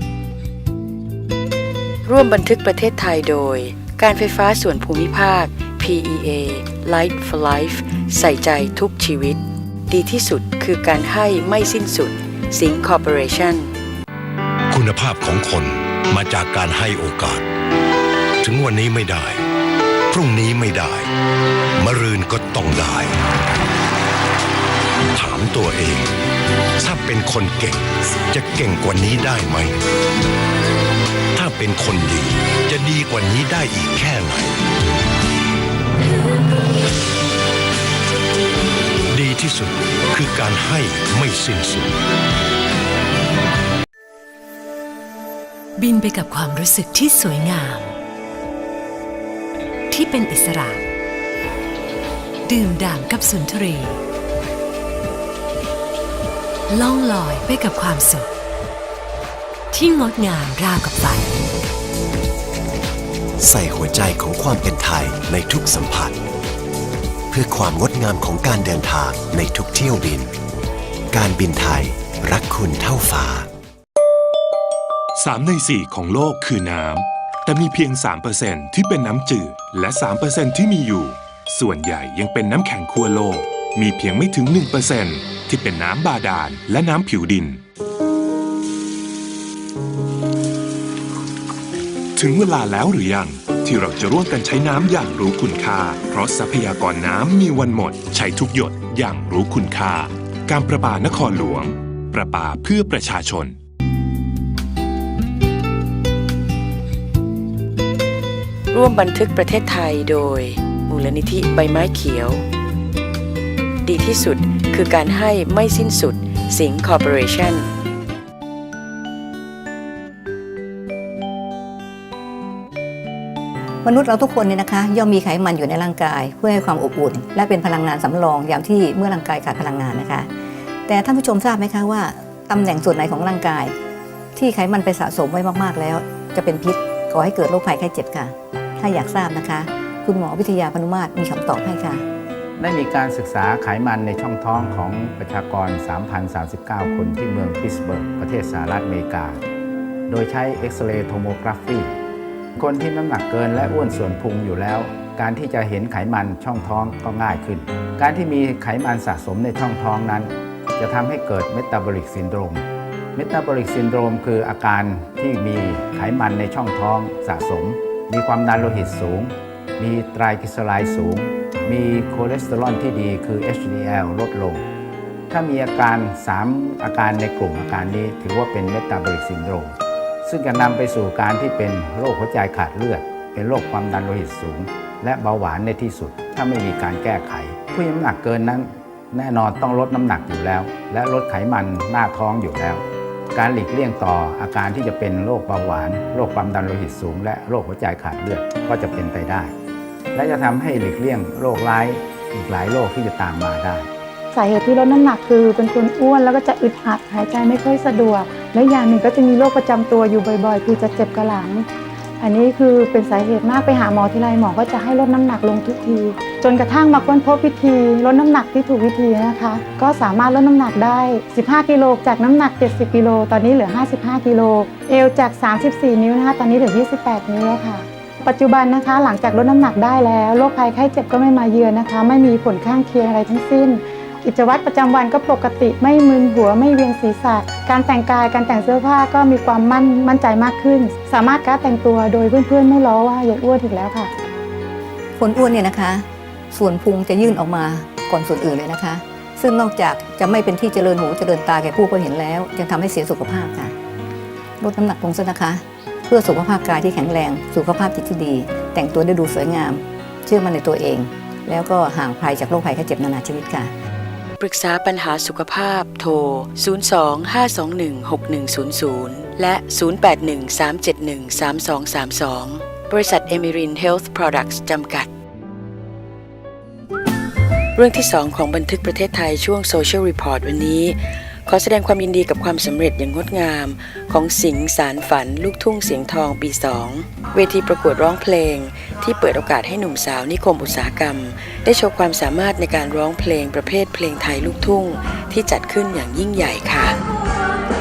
ร่วมบันทึกประเทศไทยโดย การไฟฟ้าส่วนภูมิภาค PEA Light for Life ใส่ใจทุกชีวิต ดีที่สุดคือการให้ไม่สิ้นสุด สิงคอร์ปอเรชั่น คุณภาพของคนมาจากการให้โอกาส ถึงวันนี้ไม่ได้ พรุ่งนี้ไม่ได้ มรืนก็ต้องได้ ถามตัวเอง ถ้าเป็นคนเก่ง จะเก่งกว่านี้ได้ไหม ถ้าเป็นคนดีจะดีกว่านี้ได้อีกแค่ไหน ดีที่สุดคือการให้ไม่สิ้นสุดบินไปกับความรู้สึกที่สวยงาม ที่เป็นอิสระ ดื่มด่ำกับสุนทรี ล่องลอยไปกับความสุข ที่งดงามราวกับฝัน ใส่หัวใจของความเป็นไทยในทุกสัมผัส เพื่อความงดงามของการเดินทางในทุกเที่ยวบิน การบินไทยรักคุณเท่าฟ้า 3 ใน 4 ของโลกคือน้ำ แต่มีเพียง 3%ที่เป็นน้ำจืด และ 3%ที่มีอยู่ ส่วนใหญ่ยังเป็นน้ำแข็งขั้วโลก มีเพียงไม่ถึง 1%ที่เป็นน้ำบาดาลและน้ำผิวดิน ถึงเวลาแล้วหรือยังที่เราจะร่วมกันใช้น้ำอย่างรู้คุณค่า เพราะทรัพยากรน้ำมีวันหมด ใช้ทุกหยดอย่างรู้คุณค่า การประปานครหลวง ประปาเพื่อประชาชน ร่วมบันทึกประเทศไทยโดย มูลนิธิใบไม้เขียว ดีที่สุดคือการให้ไม่สิ้นสุด สิงคอร์ปอเรชั่นมนุษย์เราทุกคนเนี่ยนะคะ ย่อมมีไขมันอยู่ในร่างกาย เพื่อให้ความอบอุ่น และเป็นพลังงานสำรองยามที่เมื่อร่างกายขาดพลังงานนะคะ แต่ท่านผู้ชมทราบไหมคะว่าตำแหน่งส่วนไหนของร่างกาย ที่ไขมันไปสะสมไว้มากๆแล้ว จะเป็นพิษก่อให้เกิดโรคภัยไข้เจ็บค่ะ ถ้าอยากทราบนะคะ คุณหมอวิทยาพนุมาตรมีคำตอบให้ค่ะ ได้มีการศึกษาไขมันในช่องท้องของประชากร 3,039 คนที่เมืองพิสเบิร์กประเทศสหรัฐอเมริกา โดยใช้เอ็กซเรย์โทโมกราฟีคนที่น้ำหนักเกินและอ้วนส่วนพุงอยู่แล้ว การที่จะเห็นไขมันช่องท้องก็ง่ายขึ้น การที่มีไขมันสะสมในช่องท้องนั้น จะทำให้เกิดเมตาบอลิกซินโดรมเมตาบอลิกซินโดรมคืออาการที่มีไขมันในช่องท้องสะสม มีความดันโลหิตสูง มีไตรกลีเซอไรด์สูง มีคอเลสเตอรอลที่ดีคือ HDL ลดลง ถ้ามีอาการ 3 อาการในกลุ่มอาการนี้ถือว่าเป็นเมตาบอลิกซินโดรมซึ่งจะนำไปสู่การที่เป็นโรคหัวใจขาดเลือด เป็นโรคความดันโลหิตสูง และเบาหวานในที่สุด ถ้าไม่มีการแก้ไข ผู้มีน้ำหนักเกินนั้น แน่นอนต้องลดน้ำหนักอยู่แล้ว และลดไขมันหน้าท้องอยู่แล้ว การหลีกเลี่ยงต่ออาการที่จะเป็นโรคเบาหวาน โรคความดันโลหิตสูง และโรคหัวใจขาดเลือดก็จะเป็นไปได้ และจะทำให้หลีกเลี่ยงโรคร้ายอีกหลายโรคที่จะตามมาได้ สาเหตุที่ลดน้ำหนักคือเป็นคนอ้วนแล้วก็จะอึดอัดหายใจไม่ค่อยสะดวก และอย่างหนึ่งก็จะมีโรคประจำตัวอยู่บ่อย ๆ คือจะเจ็บกระหลัง อันนี้คือเป็นสาเหตุมากไปหาหมอทีไรหมอก็จะให้ลดน้ำหนักลงทุกที จนกระทั่งมาค้นพบวิธีลดน้ำหนักที่ถูกวิธีนะคะ ก็สามารถลดน้ำหนักได้ 15 กิโลจากน้ำหนัก 70 กิโลตอนนี้เหลือ 55 กิโลเอวจาก 34 นิ้วนะคะตอนนี้เหลือ 28 นิ้วแล้วค่ะ ปัจจุบันนะคะหลังจากลดน้ำหนักได้แล้วโรคภัยไข้เจ็บก็ไม่มาเยือนนะคะ ไม่มีผลข้างเคียงอะไรทั้งสิ้น กิจวัตรประจำวันก็ปกติไม่มึนหัวไม่เวียนศีรษะ การแต่งกายการแต่งเสื้อผ้าก็มีความมั่นมั่นใจมากขึ้น สามารถกล้าแต่งตัวโดยเพื่อนๆ ไม่ล้อว่าอย่าอ้วนอีกแล้วค่ะ คนอ้วนเนี่ยนะคะ ส่วนพุงจะยื่นออกมาก่อนส่วนอื่นเลยนะคะ ซึ่งนอกจากจะไม่เป็นที่เจริญหูเจริญตาแก่ผู้คนเห็นแล้ว ยังทำให้เสียสุขภาพค่ะลดน้ำหนักลงซะนะคะ เพื่อสุขภาพกายที่แข็งแรง สุขภาพจิตที่ดี แต่งตัวได้ดูสวยงาม เชื่อมั่นในตัวเอง แล้วก็ห่างไกลจากโรคภัยไข้เจ็บนานาชนิดค่ะ ปรึกษาปัญหาสุขภาพโทร 02-521-6100 และ 0813713232 บริษัทเอมิรินเฮลท์โปรดักส์จำกัด เรื่องที่ 2 ของบันทึกประเทศไทยช่วง Social Report วันนี้ ขอแสดงความยินดีกับความสำเร็จอย่างงดงาม ของสิงสารฝัน ลูกทุ่งเสียงทองปี 2 เวทีประกวดร้องเพลง ที่เปิดโอกาสให้หนุ่มสาวนิคมอุตสาหกรรม ได้โชว์ความสามารถในการร้องเพลงประเภทเพลงไทยลูกทุ่ง ที่จัดขึ้นอย่างยิ่งใหญ่ค่ะ